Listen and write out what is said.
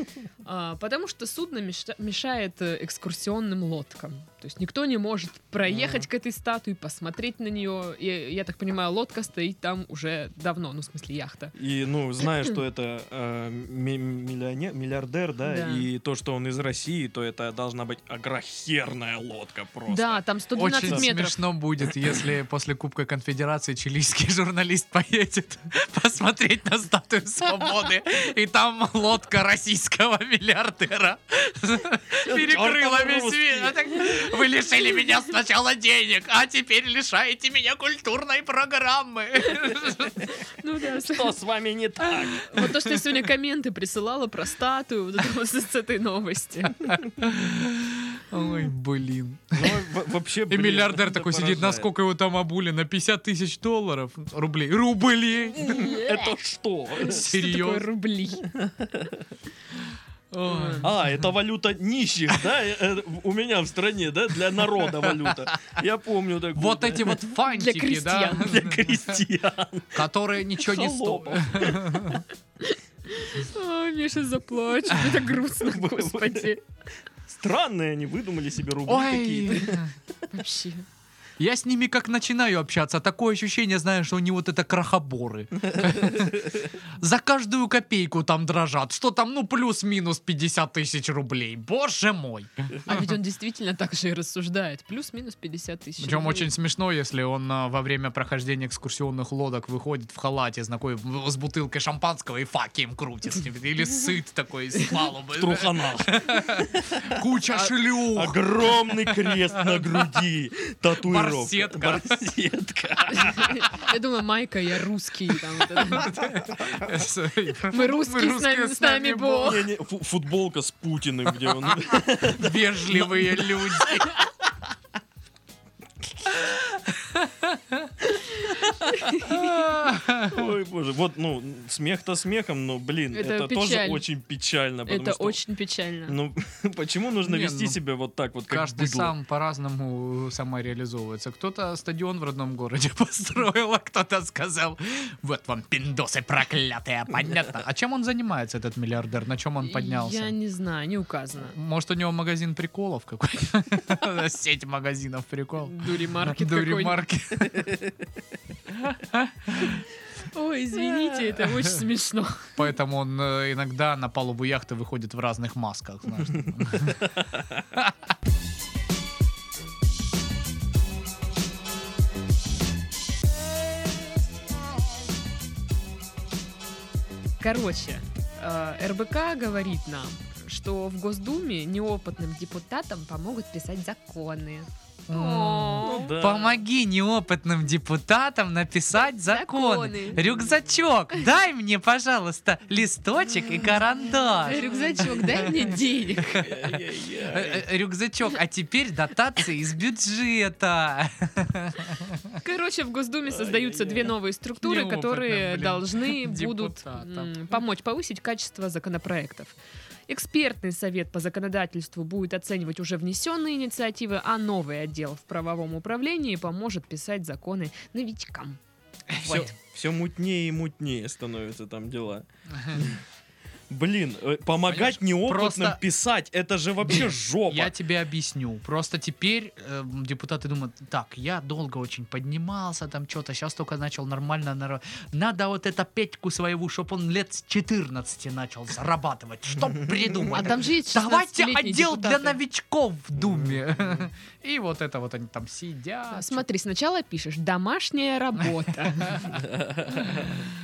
А, потому что судно мешта- мешает э, экскурсионным лодкам. То есть никто не может проехать к этой статуе, посмотреть на нее. И, я так понимаю, лодка стоит там уже давно, ну, в смысле, яхта. И, ну, зная, что это э, ми- миллионер, миллиардер, да, Да. и то, что он из России, то это должна быть агрохерная лодка просто. Да, там 112 Очень метров. смешно будет, если после Кубка Конфедерации чилийский журналист поедет посмотреть на статую свободы, и там лодка российского миллиардера перекрыла Чёртовы весь русские. вид. Она так, Вы лишили меня сначала денег, а теперь лишаете меня культурной программы. Ну да, Что с вами не так? Вот то, что я сегодня комменты присылала про статую вот это вот с этой новости. Ой, блин. Ну, во- вообще, И блин, миллиардер это такой сидит, поражает. насколько его там обули, на 50 тысяч долларов, рублей, рублей. Это что? Что такое Серьезно. рубли? Ой. А, это валюта нищих, да? Э, э, У меня в стране, да? Для народа валюта. Я помню такую. Вот да. эти вот фантики, Типа, да, крестьян. Для крестьян. которые ничего не стоят. Холопов. Ой, Миша заплачет, это грустно, Б- б- господи. Странные они выдумали себе рубли Ой, какие-то. Вообще. я с ними как начинаю общаться, такое ощущение, знаешь, что они вот это крахоборы. За каждую копейку там дрожат, что там, ну, плюс-минус 50 тысяч рублей, боже мой. А ведь он действительно так же и рассуждает. Плюс-минус 50 тысяч. Причем рублей. очень смешно, если он а, во время прохождения экскурсионных лодок выходит в халате с, такой, с бутылкой шампанского и факи им крутит. Или сыт такой с палубы. В труханах. Куча шлюх. Огромный крест на груди. Татуировка. Барсетка. Барсетка. Я думаю, Майка, я русский. там вот это. А, Мы русские, с нами- с нами Бог. Не-не, фу- Футболка с Путиным, где он... Вежливые люди. Ой, боже. Вот, ну, смех-то смехом, но, блин, Это это тоже печаль. очень печально. потому Это что- очень печально. Ну, почему нужно Не, вести ну, себя вот так вот, как Каждый быдло? сам по-разному э, самореализовывается. Кто-то стадион в родном городе построил, а кто-то сказал, вот вам пиндосы проклятые, понятно. А чем он занимается, этот миллиардер? На чем он Я поднялся? не знаю, не указано. Может, у него магазин приколов какой-то? Сеть магазинов приколов. Дуримаркет Дури какой марки. Ой, извините, это очень смешно. Поэтому он э, иногда на палубу яхты выходит в разных масках. знаешь. Короче, э, РБК говорит нам, что в Госдуме неопытным депутатам помогут писать законы. Ну да. Помоги неопытным депутатам написать законы. Законы. Рюкзачок, дай мне, пожалуйста, листочек и карандаш. Рюкзачок, дай мне денег. Э, э, Рюкзачок, а теперь дотации из бюджета. Короче, в Госдуме создаются Ай-яй-яй. две новые структуры, Неопытным, которые блин, должны будут депутатам. м, помочь повысить качество законопроектов. Экспертный совет по законодательству будет оценивать уже внесенные инициативы, а новый отдел в правовом управлении поможет писать законы новичкам. Все, мутнее и мутнее становятся там дела. Блин, э, помогать неопытным просто- писать, это же вообще Я жопа. тебе объясню. Просто теперь эм, депутаты думают, так, я долго очень поднимался, там что-то, сейчас только начал нормально. нар- Надо вот это Петьку своего, чтоб он лет с 14 начал зарабатывать. Что А придумать? там же есть Давайте 16-летние отдел для депутаты. новичков в Думе. И вот это вот они там А, сидят. Смотри, сначала пишешь «домашняя работа»,